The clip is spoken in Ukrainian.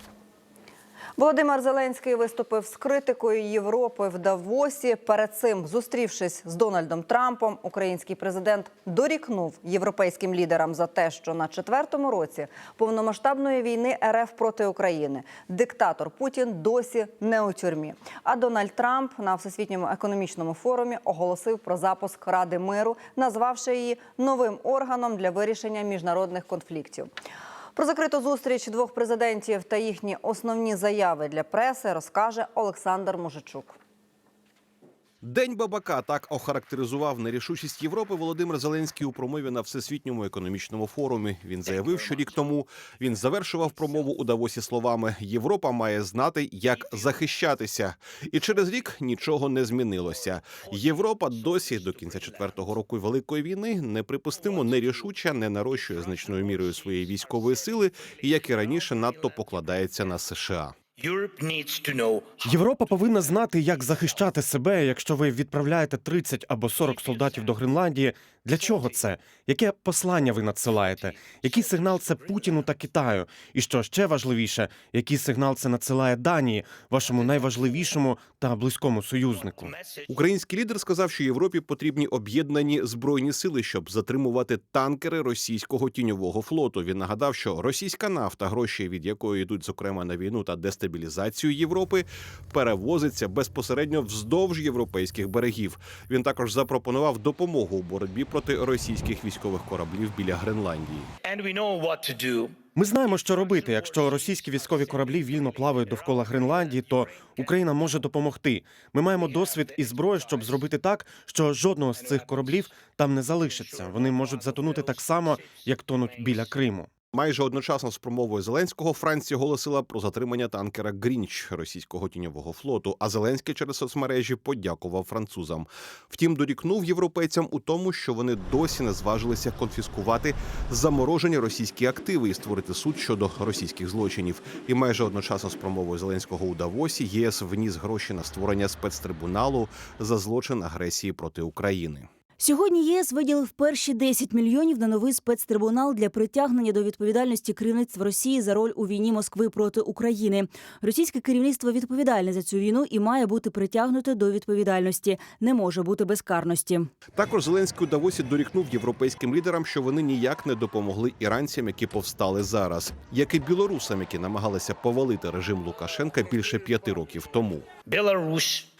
Володимир Зеленський виступив з критикою Європи в Давосі. Перед цим, зустрівшись з Дональдом Трампом, український президент дорікнув європейським лідерам за те, що на четвертому році повномасштабної війни РФ проти України диктатор Путін досі не у тюрмі. А Дональд Трамп на всесвітньому економічному форумі оголосив про запуск Ради миру, назвавши її новим органом для вирішення міжнародних конфліктів. Про закриту зустріч двох президентів та їхні основні заяви для преси розкаже Олександр Мужичук. День бабака так охарактеризував нерішучість Європи Володимир Зеленський у промові на всесвітньому економічному форумі. Він заявив, що рік тому він завершував промову у Давосі словами: Європа має знати, як захищатися, і через рік нічого не змінилося. Європа досі до кінця четвертого року великої війни неприпустимо нерішуча, не нарощує значною мірою своєї військової сили, і як і раніше надто покладається на США. Європа повинна знати, як захищати себе, якщо ви відправляєте 30 або 40 солдатів до Гренландії. Для чого це? Яке послання ви надсилаєте? Який сигнал це Путіну та Китаю? І що ще важливіше, який сигнал це надсилає Данії, вашому найважливішому та близькому союзнику? Український лідер сказав, що Європі потрібні об'єднані збройні сили, щоб затримувати танкери російського тіньового флоту. Він нагадав, що російська нафта, гроші від якої йдуть зокрема на війну та дестабілізацію Європи, перевозиться безпосередньо вздовж європейських берегів. Він також запропонував допомогу у боротьбі проти російських військових кораблів біля Гренландії. Ми знаємо, що робити. Якщо російські військові кораблі вільно плавають довкола Гренландії, то Україна може допомогти. Ми маємо досвід і зброю, щоб зробити так, що жодного з цих кораблів там не залишиться. Вони можуть затонути так само, як тонуть біля Криму. Майже одночасно з промовою Зеленського Франція оголосила про затримання танкера Грінч російського тіньового флоту. А Зеленський через соцмережі подякував французам. Втім, дорікнув європейцям у тому, що вони досі не зважилися конфіскувати заморожені російські активи і створити суд щодо російських злочинів. І майже одночасно з промовою Зеленського у Давосі ЄС вніс гроші на створення спецтрибуналу за злочин агресії проти України. Сьогодні ЄС виділив перші 10 мільйонів на новий спецтрибунал для притягнення до відповідальності керівництва Росії за роль у війні Москви проти України. Російське керівництво відповідальне за цю війну і має бути притягнуте до відповідальності. Не може бути безкарності. Також Зеленський у Давосі дорікнув європейським лідерам, що вони ніяк не допомогли іранцям, які повстали зараз, як і білорусам, які намагалися повалити режим Лукашенка більше п'яти років тому. Belarus